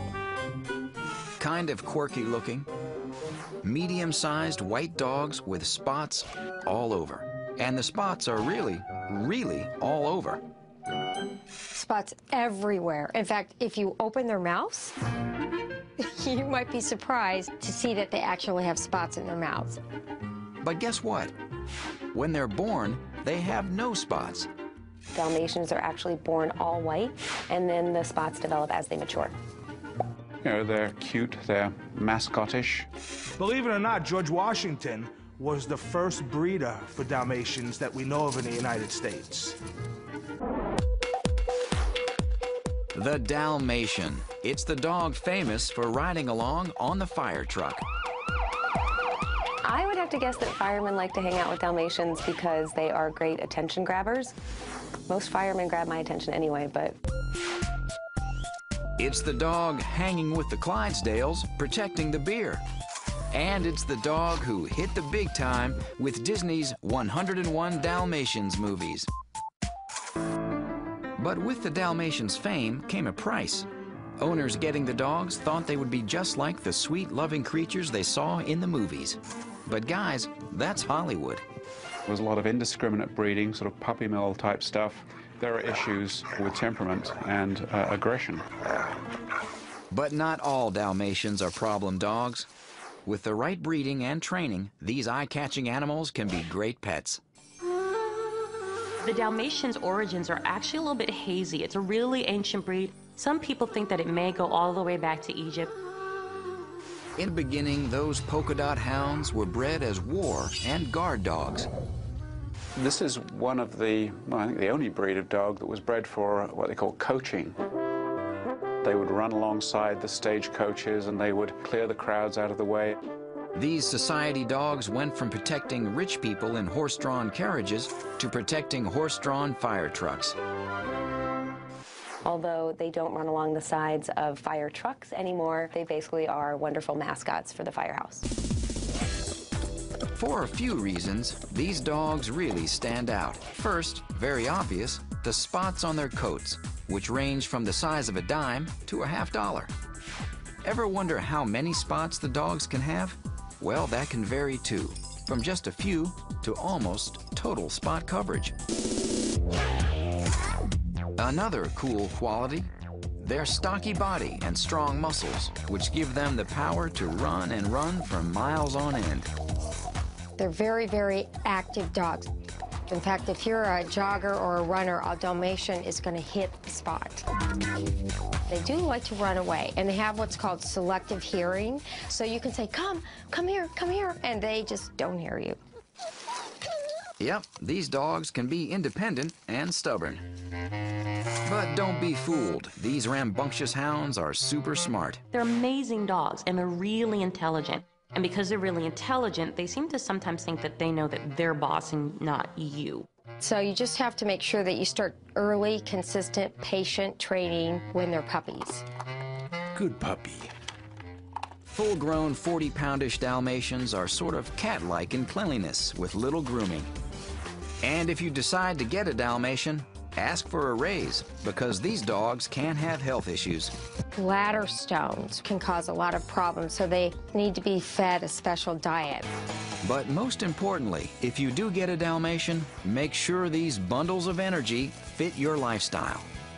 kind of quirky looking, medium-sized white dogs with spots all over. And the spots are really, really all over. Spots everywhere. In fact, if you open their mouths, you might be surprised to see that they actually have spots in their mouths. But guess what? When they're born, they have no spots. Dalmatians are actually born all white, and then the spots develop as they mature. You know, they're cute, they're mascotish. Believe it or not, George Washington was the first breeder for Dalmatians that we know of in the United States. The Dalmatian. It's the dog famous for riding along on the fire truck. I would have to guess that firemen like to hang out with Dalmatians because they are great attention grabbers. Most firemen grab my attention anyway, but It's the dog hanging with the Clydesdales, protecting the beer. And it's the dog who hit the big time with Disney's 101 Dalmatians movies. But with the Dalmatians' fame came a price. Owners getting the dogs thought they would be just like the sweet, loving creatures they saw in the movies. But guys, that's Hollywood. There was a lot of indiscriminate breeding, sort of puppy mill type stuff. There are issues with temperament and uh, aggression. But not all Dalmatians are problem dogs. With the right breeding and training, these eye-catching animals can be great pets. The Dalmatian's origins are actually a little bit hazy. It's a really ancient breed. Some people think that it may go all the way back to Egypt. In the beginning, those polka dot hounds were bred as war and guard dogs. This is one of the, well, I think the only breed of dog that was bred for what they call coaching. They would run alongside the stage coaches and they would clear the crowds out of the way. These society dogs went from protecting rich people in horse-drawn carriages to protecting horse-drawn fire trucks. Although they don't run along the sides of fire trucks anymore, they basically are wonderful mascots for the firehouse. For a few reasons, these dogs really stand out. First, very obvious, the spots on their coats, which range from the size of a dime to a half dollar. Ever wonder how many spots the dogs can have? Well, that can vary too, from just a few to almost total spot coverage. Another cool quality, their stocky body and strong muscles, which give them the power to run and run for miles on end. They're very, very active dogs. In fact, if you're a jogger or a runner, a Dalmatian is going to hit the spot. They do like to run away, and they have what's called selective hearing. So you can say, come, come here, come here, and they just don't hear you. Yep, these dogs can be independent and stubborn. But don't be fooled. These rambunctious hounds are super smart. They're amazing dogs and they're really intelligent. And because they're really intelligent, they seem to sometimes think that they know that they're boss and not you. So you just have to make sure that you start early, consistent, patient training when they're puppies. Good puppy. Full-grown 40-poundish Dalmatians are sort of cat-like in cleanliness with little grooming. And if you decide to get a Dalmatian, ask for a raise because these dogs can have health issues. Bladder stones can cause a lot of problems, so they need to be fed a special diet. But most importantly, if you do get a Dalmatian, make sure these bundles of energy fit your lifestyle.